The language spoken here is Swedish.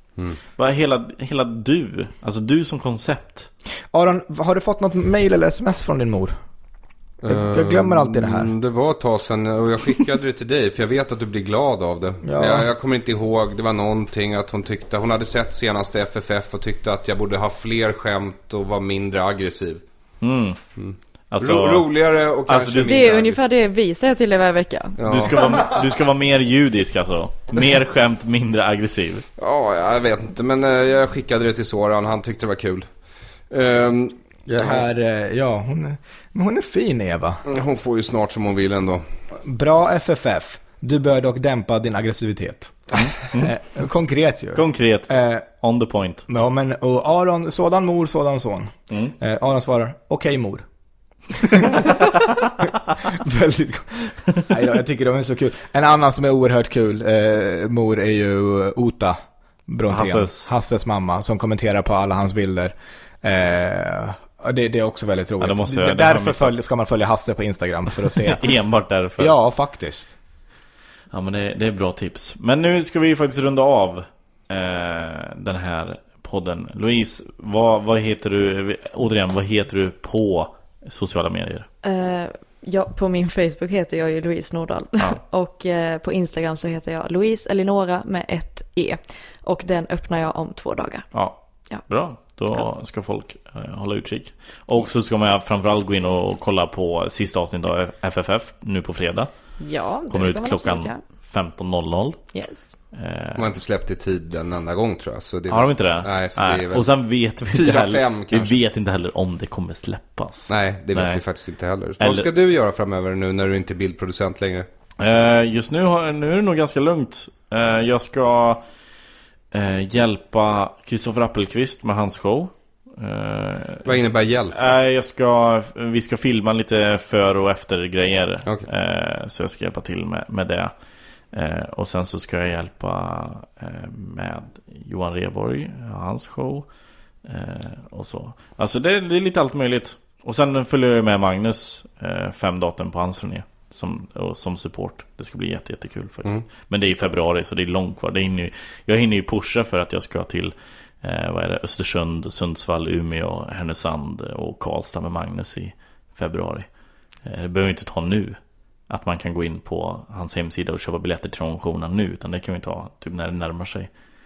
Bara hela, hela du. Alltså du som koncept. Aron, har du fått något mail eller sms från din mor? Jag, Eh, jag glömmer alltid det här. Mm, Det var ett tag sedan och jag skickade det till dig för jag vet att du blir glad av det. Ja. Jag, jag kommer inte ihåg, det var någonting att hon tyckte, hon hade sett senaste FFF och tyckte att jag borde ha fler skämt och vara mindre aggressiv. Alltså, Ro, roligare och kanske Alltså, du- det mindre är aggressiv. ungefär det vi säger till dig varje vecka. Ja. du, ska vara, du ska vara mer judisk alltså. Mer skämt, mindre aggressiv. ja, jag vet inte men eh, jag skickade det till Soran, han tyckte det var kul. Ehm, Det här, eh, ja, hon är, men hon är fin Eva. hon får ju snart som hon vill ändå. Bra FFF. Du bör dock dämpa din aggressivitet. Mm. Eh, Konkret ju. Konkret, Eh, on the point. ja, men och Aron, sådan mor, sådan son. Mm. Eh, Aron svarar, okej mor. Väldigt go- Nej, jag, jag tycker de är så kul. En annan som är oerhört kul, eh, mor, är ju Ota. Brontén, Hasses. Hasses. mamma, som kommenterar på alla hans bilder. Eh, och det, det är också väldigt roligt. det måste jag- Det- det har jag därför missat. följ, ska man följa Hasse på Instagram för att se. Enbart därför. ja, faktiskt. Ja men det, det är bra tips. Men nu ska vi faktiskt runda av eh, den här podden. Louise, vad, vad heter du, återigen, vad heter du på sociala medier? Eh, ja, på min Facebook heter jag ju Louise Nordahl. och eh, på Instagram så heter jag Louise Elinora med ett E. Och den öppnar jag om två dagar. Ja, Ja. bra. Då ska folk eh, hålla utkik. Och så ska man framförallt gå in och kolla på sista avsnittet av FFF nu på fredag. Ja, det Kommer ska ut man klockan absolut göra. 15.00. Yes. Eh, De har inte släppt i tid en enda gång tror jag. Så det är har de inte det? Nej, så det är väl... Och sen vet vi inte Fyra, heller, fem vi kanske. vet inte heller om det kommer släppas. Nej, det vet Nej. vi faktiskt inte heller. Eller- Vad ska du göra framöver nu när du inte är bildproducent längre? Eh, Just nu, har, nu är det nog ganska lugnt. Eh, Jag ska eh, hjälpa Kristoffer Appelqvist med hans show. Eh, Vad innebär hjälp? Nej, jag ska, vi ska filma lite för och efter grejer. Okej. Eh, så jag ska hjälpa till med, med det. Eh, och sen så ska jag hjälpa eh, med Johan Rheborg, hans show. Eh, och så. Alltså det, är- det är lite allt möjligt. Och sen följer jag med Magnus eh, fem datum på hans turné. Som, och som support. Det ska bli jätte, jättekul faktiskt. Men det är i februari så det är långt kvar. Det hinner, ju- jag hinner ju pusha för att jag ska till eh, vad är det, Östersund, Sundsvall, Umeå, Härnösand och Karlstad med Magnus i februari. Eh, det behöver vi inte ta nu. Att man kan gå in på hans hemsida och köpa biljetter till de showerna nu. Utan det kan vi ta typ när det närmar sig